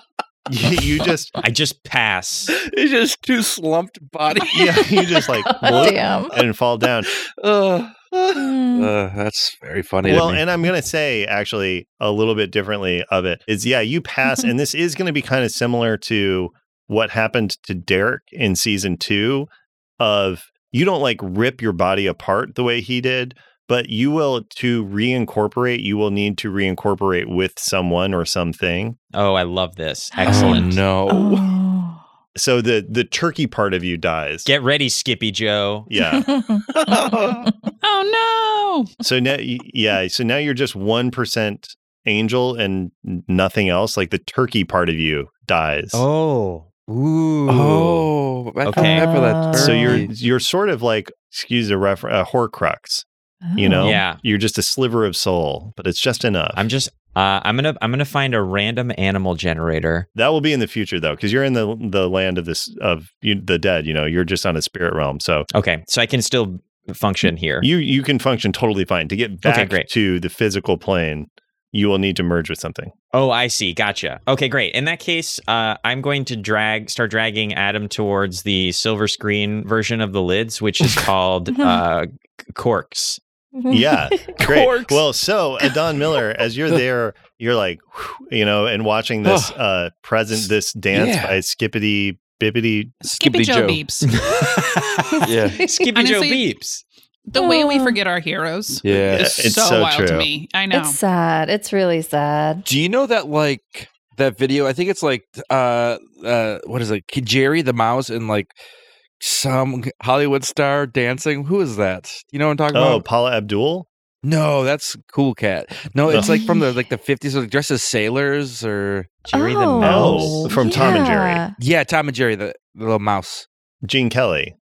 you, you just, I just pass. it's just two slumped bodies. yeah, you just like look Damn. and fall down. Ugh. Mm. Uh, that's very funny. Well, to me. and I'm going to say actually a little bit differently of it is yeah, you pass, and this is going to be kind of similar to what happened to Derek in season two of you don't like rip your body apart the way he did, but you will to reincorporate, you will need to reincorporate with someone or something. Oh, I love this. Excellent. Oh, no. Oh. So the the turkey part of you dies. Get ready, Skippy Joe. yeah. Oh So now y- yeah, so now you're just 1% angel and n- nothing else. Like the turkey part of you dies. Oh. Ooh. Oh, I Okay. okay. For that Oh. So you're turkey. you're sort of like excuse the refer a Horcrux. You know, Hmm. Yeah. you're just a sliver of soul, but it's just enough. I'm just uh, I'm gonna I'm gonna find a random animal generator. that will be in the future though, because you're in the the land of this of you, the dead. You know, you're just on a spirit realm, so Okay, so I can still function here. you you can function totally fine. To get back great. to the physical plane, you will need to merge with something. oh, I see. Gotcha. Okay, great. In that case, uh, I'm going to drag start dragging Adam towards the silver screen version of the lids, which is called uh, corks. Yeah, great. Corks. Well, so uh, Don Miller, as you're there, you're like, whew, you know, and watching this uh present this dance Yeah. by Skippity Bibbity no. Skippity Skippy Joe, Beeps. yeah. Skippy Joe Honestly- beeps. The way we Oh. forget our heroes Yeah. is It's so, so wild to true. me. I know. It's sad. It's really sad. Do you know that like that video? I think it's like uh uh what is it? K- Jerry the mouse and like some Hollywood star dancing. Who is that? You know what I'm talking Oh, about? Paula Abdul. No, that's Cool Cat. No, it's like from the like the 50s. Like dressed as sailors or Jerry the Oh. mouse. Oh, from Tom and Jerry. Yeah. yeah, Tom and Jerry the, the little mouse. Gene Kelly.